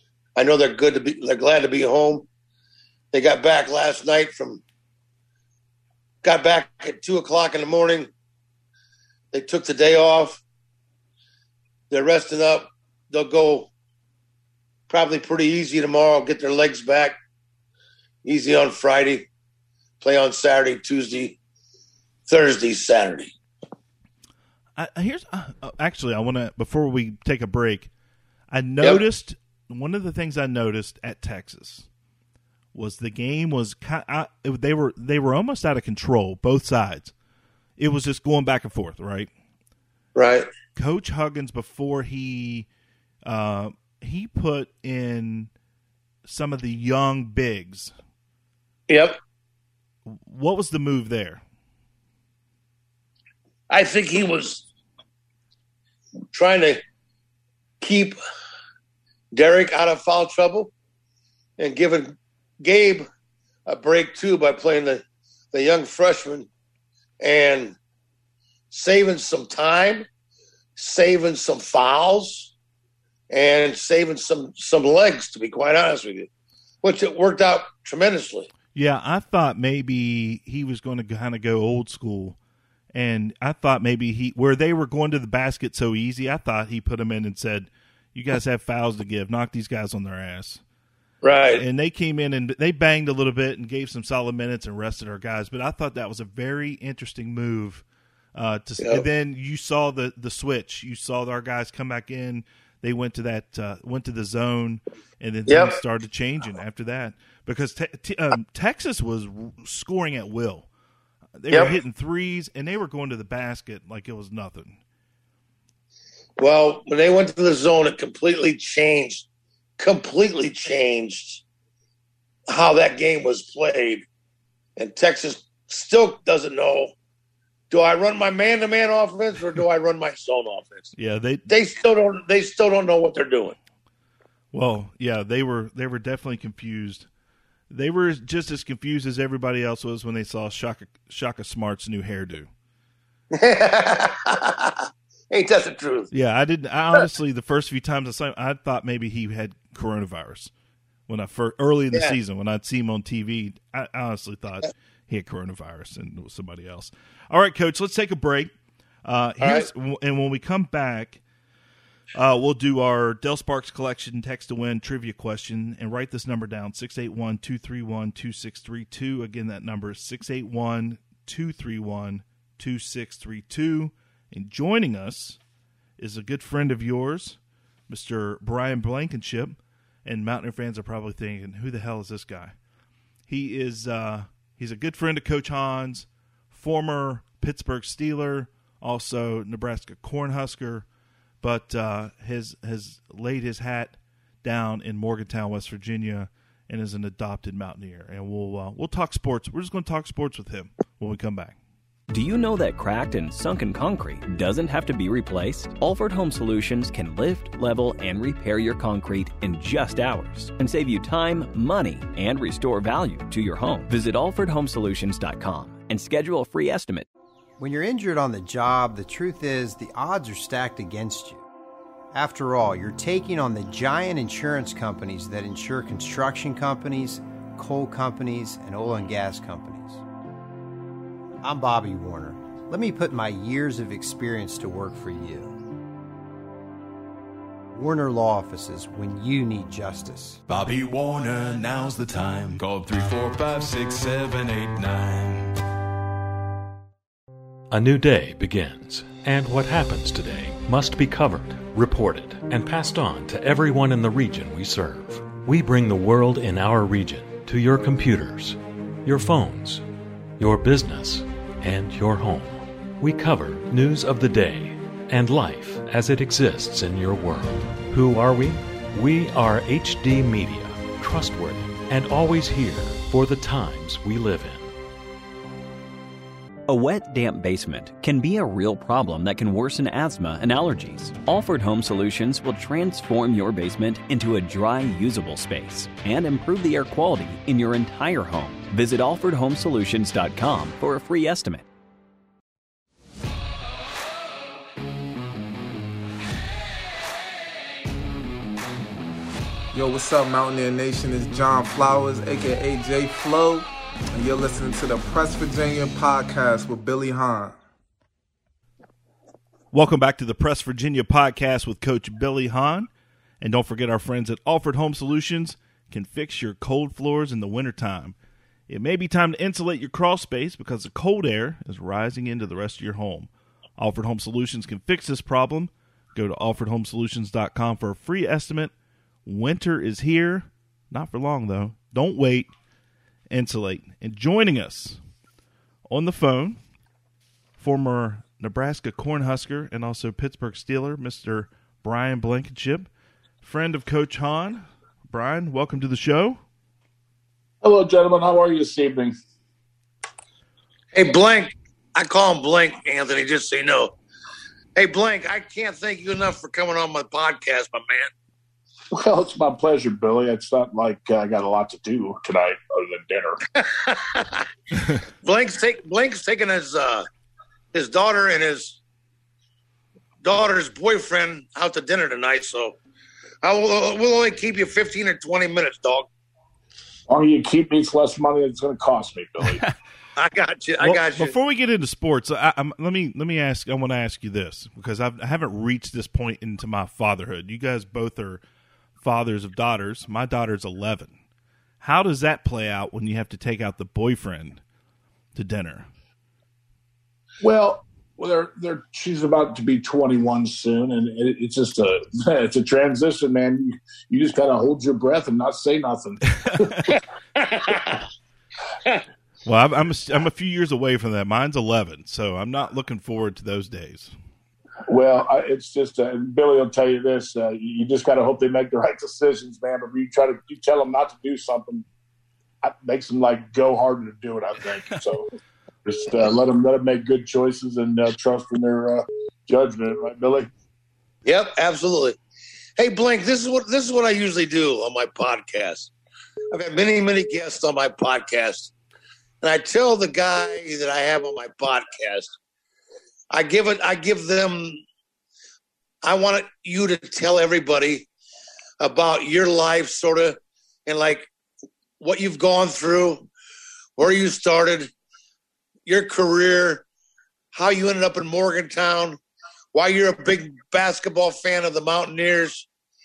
I know they're good to be. They're glad to be home. They got back last night from. Got back at two o'clock in the morning. They took the day off. They're resting up. They'll go probably pretty easy tomorrow. Get their legs back. Easy on Friday play on Saturday, Tuesday, Thursday, Saturday. I, here's uh, uh, actually I want to before we take a break. I noticed one of the things I noticed at Texas was the game was kind. I, they were they were almost out of control both sides. It was just going back and forth, right? Right. Coach Huggins before he uh, he put in some of the young bigs. Yep. What was the move there? I think he was trying to keep Derek out of foul trouble and giving Gabe a break too by playing the, the young freshman and saving some time, saving some fouls, and saving some some legs, to be quite honest with you. Which it worked out tremendously. Yeah, I thought maybe he was going to kind of go old school, and I thought maybe he where they were going to the basket so easy. I thought he put them in and said, "You guys have fouls to give. Knock these guys on their ass." Right. And they came in and they banged a little bit and gave some solid minutes and rested our guys. But I thought that was a very interesting move. Uh, to Yep. and then you saw the the switch. You saw our guys come back in. They went to that uh, went to the zone, and then Yep. things started changing after that because te- te- um, Texas was scoring at will. They were hitting threes and they were going to the basket like it was nothing. Well, when they went to the zone, it completely changed, completely changed how that game was played. And Texas still doesn't know do I run my man to man offense or do I run my zone offense? Yeah, they They still don't they still don't know what they're doing. Well, yeah, they were they were definitely confused. They were just as confused as everybody else was when they saw Shaka Shaka Smart's new hairdo. Ain't that the truth? Yeah, I didn't. I honestly, the first few times I saw him, I thought maybe he had coronavirus. When I first early in the Yeah. season, when I'd see him on TV, I honestly thought he had coronavirus and it was somebody else. All right, Coach, let's take a break. Uh, here's, And when we come back, uh, we'll do our Dell Sparks collection text to win trivia question and write this number down 681 231 2632. Again, that number is 681 231 2632. And joining us is a good friend of yours, Mr. Brian Blankenship. And Mountaineer fans are probably thinking, who the hell is this guy? He is uh, he's a good friend of Coach Hahn's, former Pittsburgh Steeler, also Nebraska Cornhusker, but uh, has has laid his hat down in Morgantown, West Virginia, and is an adopted Mountaineer. And we'll uh, we'll talk sports. We're just going to talk sports with him when we come back. Do you know that cracked and sunken concrete doesn't have to be replaced? Alford Home Solutions can lift, level, and repair your concrete in just hours and save you time, money, and restore value to your home. Visit alfordhomesolutions.com and schedule a free estimate. When you're injured on the job, the truth is the odds are stacked against you. After all, you're taking on the giant insurance companies that insure construction companies, coal companies, and oil and gas companies. I'm Bobby Warner. Let me put my years of experience to work for you. Warner Law Offices when you need justice. Bobby Warner, now's the time. Call 345 6789. A new day begins, and what happens today must be covered, reported, and passed on to everyone in the region we serve. We bring the world in our region to your computers, your phones, your business, and your home. We cover news of the day and life as it exists in your world. Who are we? We are HD Media, trustworthy and always here for the times we live in. A wet, damp basement can be a real problem that can worsen asthma and allergies. Alford Home Solutions will transform your basement into a dry, usable space and improve the air quality in your entire home. Visit alfordhomesolutions.com for a free estimate. Yo, what's up, Mountaineer Nation? It's John Flowers, aka J Flow, and you're listening to the Press Virginia podcast with Billy Hahn. Welcome back to the Press Virginia podcast with Coach Billy Hahn. And don't forget our friends at Alford Home Solutions can fix your cold floors in the wintertime. It may be time to insulate your crawl space because the cold air is rising into the rest of your home. Alford Home Solutions can fix this problem. Go to alfordhomesolutions.com for a free estimate. Winter is here. Not for long, though. Don't wait. Insulate. And joining us on the phone, former Nebraska Cornhusker and also Pittsburgh Steeler, Mr. Brian Blankenship, friend of Coach Hahn. Brian, welcome to the show. Hello, gentlemen. How are you this evening? Hey, Blank. I call him Blank, Anthony, just so you know. Hey, Blank, I can't thank you enough for coming on my podcast, my man. Well, it's my pleasure, Billy. It's not like uh, I got a lot to do tonight other than dinner. Blank's take Blank's taking his uh his daughter and his daughter's boyfriend out to dinner tonight, so I will we'll only keep you fifteen or twenty minutes, dog. Or you keep me, it's less money than it's going to cost me, Billy. I got you. I Well, got you. Before we get into sports, I, I'm, let me let me ask. I want to ask you this because I've, I haven't reached this point into my fatherhood. You guys both are fathers of daughters. My daughter's 11. How does that play out when you have to take out the boyfriend to dinner? well, well, they're, they're, she's about to be 21 soon, and it, it's just a it's a transition, man. You, you just kind of hold your breath and not say nothing. Well, I'm I'm a, I'm a few years away from that. Mine's 11, so I'm not looking forward to those days. Well, I, it's just uh, Billy will tell you this: uh, you, you just got to hope they make the right decisions, man. But you try to you tell them not to do something, it makes them like go harder to do it. I think so. Just uh, let them let them make good choices and uh, trust in their uh, judgment, right, Billy? Yep, absolutely. Hey, Blank, this is what this is what I usually do on my podcast. I've had many, many guests on my podcast, and I tell the guy that I have on my podcast, I give it, I give them, I want you to tell everybody about your life, sort of, and like what you've gone through, where you started, your career, how you ended up in Morgantown, why you're a big basketball fan of the Mountaineers.